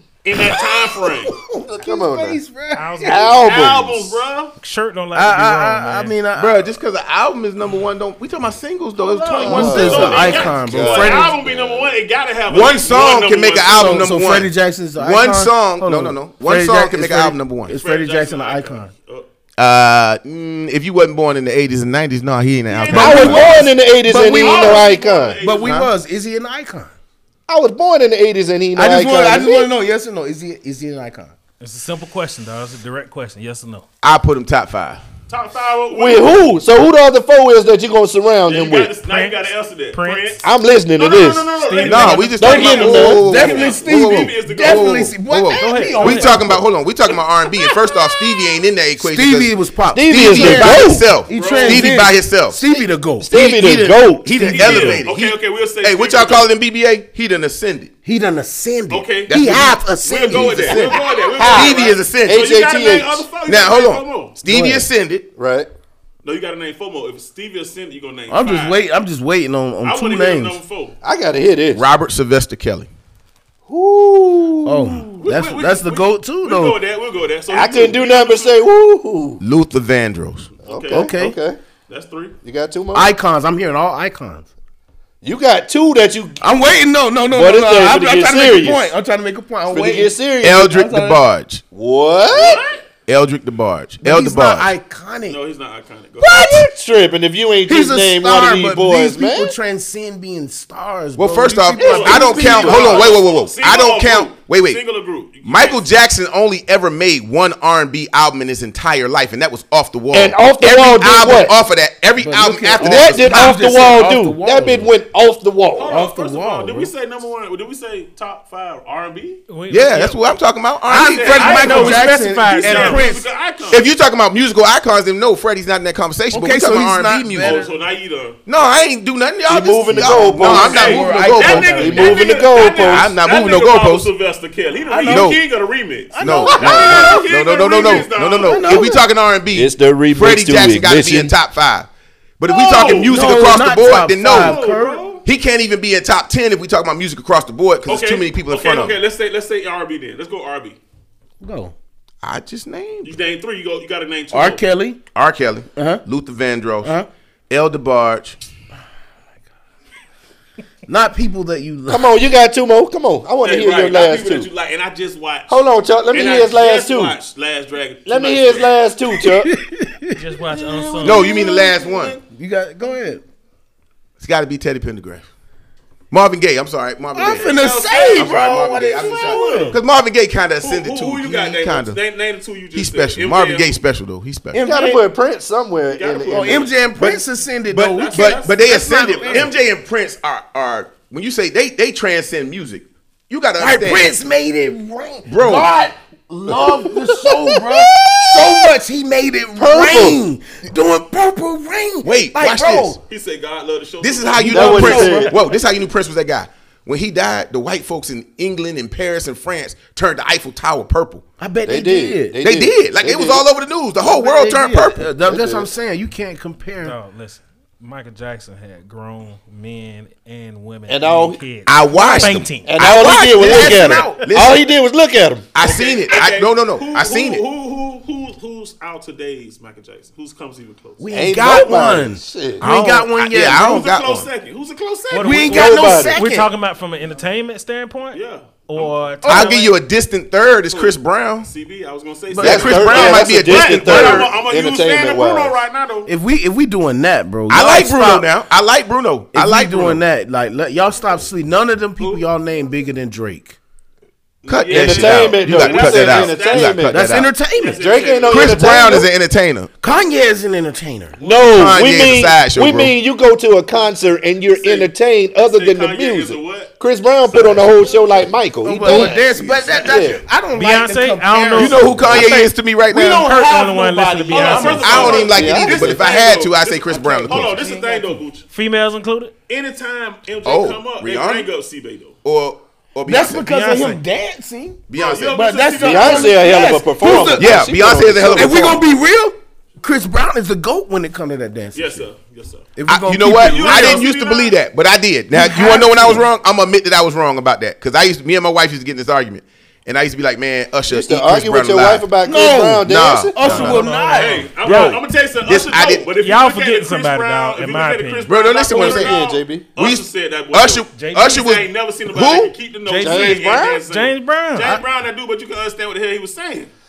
in that time frame. Come on, now. I albums, was Albums, bro. shirt don't like I, to be wrong, I, I, man. I mean, I, bro. Just because the album is number one, don't we talking about singles though? It was twenty one Oh, singles. it's Don't an be- icon, bro. Well, Freddie- an album be number one. It gotta have One song number can make one an song. album so, number so one. Freddie Jackson's the icon? One song- Hold no, on. no, no. One Freddie song Jack- can is make an Freddie- album number one. Is Freddie Freddie Jackson an Jackson, icon? Uh, mm, if you wasn't born in the eighties and nineties, no, he ain't an ain't album. I was born in the 80s But and we he ain't all- no icon. But we Huh? was. Is he an icon? I was born in the 80s and he ain't no I just icon. want. I just want to know. Yes or no? Is he? Is he an icon? it's a simple question, dog. It's a direct question. Yes or no? I put him top five. Top five. with- With who? So who the other four is that you gonna surround You him got with? to, now you gotta answer that. Prince. Prince. I'm listening No, to no, no, this. no, no, no. Steve- No, we just talking get about- him, man. whoa, whoa, whoa, Definitely whoa, Stevie. whoa, whoa, whoa. Stevie is the goat. Definitely Whoa, Stevie. whoa, What? whoa. Hey, ahead, he go on We ahead. that. talking about hold on. We talking about R and B. And first off, Stevie ain't in that equation. 'cause Stevie was pop. Stevie is Stevie the by GOAT. himself. He Stevie transcended. by himself. Stevie the goat. Stevie He- he the done- GOAT. He done He did. elevated. Okay, He- okay, we'll say. Hey, what y'all call it in BBA? He done ascended. He done ascended. Okay. He That's have We'll ascended. go with that. We'll go with that. We'll go with Stevie that. is ascended. So you gotta name HATH. other folks. You Now gotta hold name on. four more. Stevie ahead. ascended. Right. No, you gotta name four more. If Stevie ascended, you gonna name. I'm just five. waiting. I'm just waiting on, on I two want to hear number names. four. I gotta hear this. Robert Sylvester Kelly. Ooh. Oh, We- that's we- we- that's the we- goat too We'll go though. with that. We'll go with that. So I we couldn't good. do nothing but say woo. Luther Vandross. Okay. Okay. Okay. That's three. You got two more. Icons. I'm hearing all icons. you got two that you I'm waiting. No, no, no, Boy, no. this no. thing I'm, finna I'm get trying to make a serious. point. I'm trying to make a point. I'm finna waiting. get serious. Eldrick I'm sorry. DeBarge. what? Eldrick DeBarge. But El he's not DeBarge. iconic. No, he's not iconic. Go What? Tripping if you ain't He's just a name star, one of these but boys, these man. people transcend being stars. Well, bro. first These off, people- I don't these count. people- Hold on, wait, wait, wait, wait. Single I or don't count. group? Wait, wait. Single or group? You can't- Michael Jackson only ever made one R&B album in his entire life, and that was Off the Wall. And Off the every Wall did album what? off of that, every But album look at after all- that, That was did pop. off the just said wall, off the dude. wall. That bit went off the Hold wall. on, Off the first of wall, all, did bro. we say number one? Did we say top five R and B? We- Yeah, that's what I'm talking about. R&B. said- Freddie I Michael know we Jackson specified and something. Prince. If you're talking about musical icons, then no, Freddie's not in that conversation. but Okay, we so talking he's about R&B not music. better- oh, so now you done. No, I ain't do nothing. Y'all He just, moving the y'all- goalposts. No, I'm not Hey, moving the that That goalposts. nigga- nigga, He that moving the nigga- that goalposts. nigga- I'm not that moving no nigga Pablo goalposts. Sylvester Kelly, he the I re- know. king of the remix. No, I no, no, know. no, no, no, no, no, no, no, no. If we talking R and B, It's the remix Freddie to Jackson got to be Ignition. in top five. But if we No, talking music no, across the not board, top then five, no, Kurt. bro. he can't even be in top ten if we talking about music across the board because there's too many people in okay, front of Okay, him. let's say let's say R and B then. Let's go R and B. Go. I just named You name three. You go. You got to name two. R. more. Kelly. R. Kelly, Uh-huh. Luther Vandross, Uh-huh. El DeBarge. Not people that you love. Come on, you got two more. Come on, I want to Hey, hear right, your not last people that two. you like, and I just watched. Hold on, Chuck. Let me and I hear his just last two. watched Last Dragon. Let me Two hear his Dragon. last two, Chuck. Just watch Unsung. No, you mean the last one? You got go ahead. It's got to be Teddy Pendergrass. Marvin Gaye. I'm sorry, Marvin I'm Gaye. finna say, say, bro. What is Because Marvin Gaye kind of Who, ascended who, to. who you he- got? he Name, kinda- name, name the two you just He's said. special. MJF. Marvin Gaye special though. He's special. You gotta put Prince somewhere in, Gotta in, put- oh, in MJ MJ and Prince ascended But though. We that's- can't- but but they that's ascended. not fair. MJ and Prince are are when you say they they transcend music. You gotta Like understand. Prince made it rain, Bro. God loved the show, bro. So much he made it rain, doing purple rain. Wait, like, watch bro, this. He said, "God love the show." This is how you That know was Prince. it. Whoa, this is how you knew Prince was that guy. When he died, the white folks in England and Paris and France turned the Eiffel Tower purple. I bet they, They did. did. They, did. Like They it was did. all over the news. The whole world They turned did. purple. Uh, that- that's what I'm saying. You can't compare. Dog, listen. Michael Jackson had grown men and women And all- kids. I watched them. Fainting. And I all watched he did was this. look at him. Listen. All he did was look at him. I seen it. I, no, no, no. I seen who, it. Who, who, who, who's out today's Michael Jackson? Who's comes even close? We Who's ain't, got nobody. one. Shit. We ain't got one I- yet. yeah, I bro. don't a got close one. second? Who's a close What second? We are we- ain't got no Nobody. second. We're talking about from an entertainment standpoint? Yeah. Or I'll give you a distant third is Chris Brown. CB, I was gonna say. But- second. Yeah, That's Chris third- Brown yeah, might that's be a a distant distant But I'm third. third. gonna- I'm gonna use Stan and entertainment-wise. Bruno right now though. if we if we doing that, bro. I y'all like Bruno stop- now. I like Bruno. If I like we doing Bruno. that. Like let, y'all stop sleep. None of them people y'all name bigger than Drake. Cut Yeah, that shit out. entertainment, You got though. to cut That's that out. You entertainment. got to cut That's that out. entertainment. That's Drake ain't no Chris entertainer. Brown is an entertainer. Kanye is an entertainer. No, Kanye we is a mean sideshow, we bro. mean you go to a concert and you're Say- entertained other say than the Kanye is a music. what? Chris Brown put on a whole show like Michael. He But, but, did. there's- but that, that, Yeah. I don't Beyonce, like the I don't know. You know who Kanye is to me right We don't now? Kurt the have only one nobody. listening Hold on, to Beyonce. first of all, I don't even like Yeah. it either, This but is if I the had thing, to, though. I'd say Chris This- Brown. the Hold on, closest. this is the thing though, Gucci. females included? Anytime MJ Oh, come up, Rihanna? they bring up CB though. Or or That's Beyonce. because of Beyonce. him dancing. Beyonce. But But that's the- Beyonce a hell Yes. of a performer. Who's the- Yeah, She Beyonce is a hell of a If we're performer. gonna be real, Chris Brown is the goat when it comes to that dancing. Yes sir, yes sir. If we I, gonna you know keep what? it real. I didn't real. used to believe that, but I did. Now you, have want to know when I was to. wrong? I'm gonna admit that I was wrong about that because I used, me and my wife used to get in this argument, And I used to be like, man, Usher, Used to eat Chris argue with Brown your alive. wife about Chris No, Brown nah. dancing. Usher will not. Hey, I'm, Bro. I'm gonna tell you something. This- Usher I don't, didn't- but if Y'all you look forgetting at the Chris somebody, Brown, dog, if in you my look at the opinion. Chris Bro, Brown, no, listen what I'm saying. Usher, JB. We used- said that. boy. Usher, James Usher was I ain't never seen nobody who? that can keep the notes. James singing and Brown? dancing. James Brown. James I- Brown, that dude, but you can understand what the hell he was saying.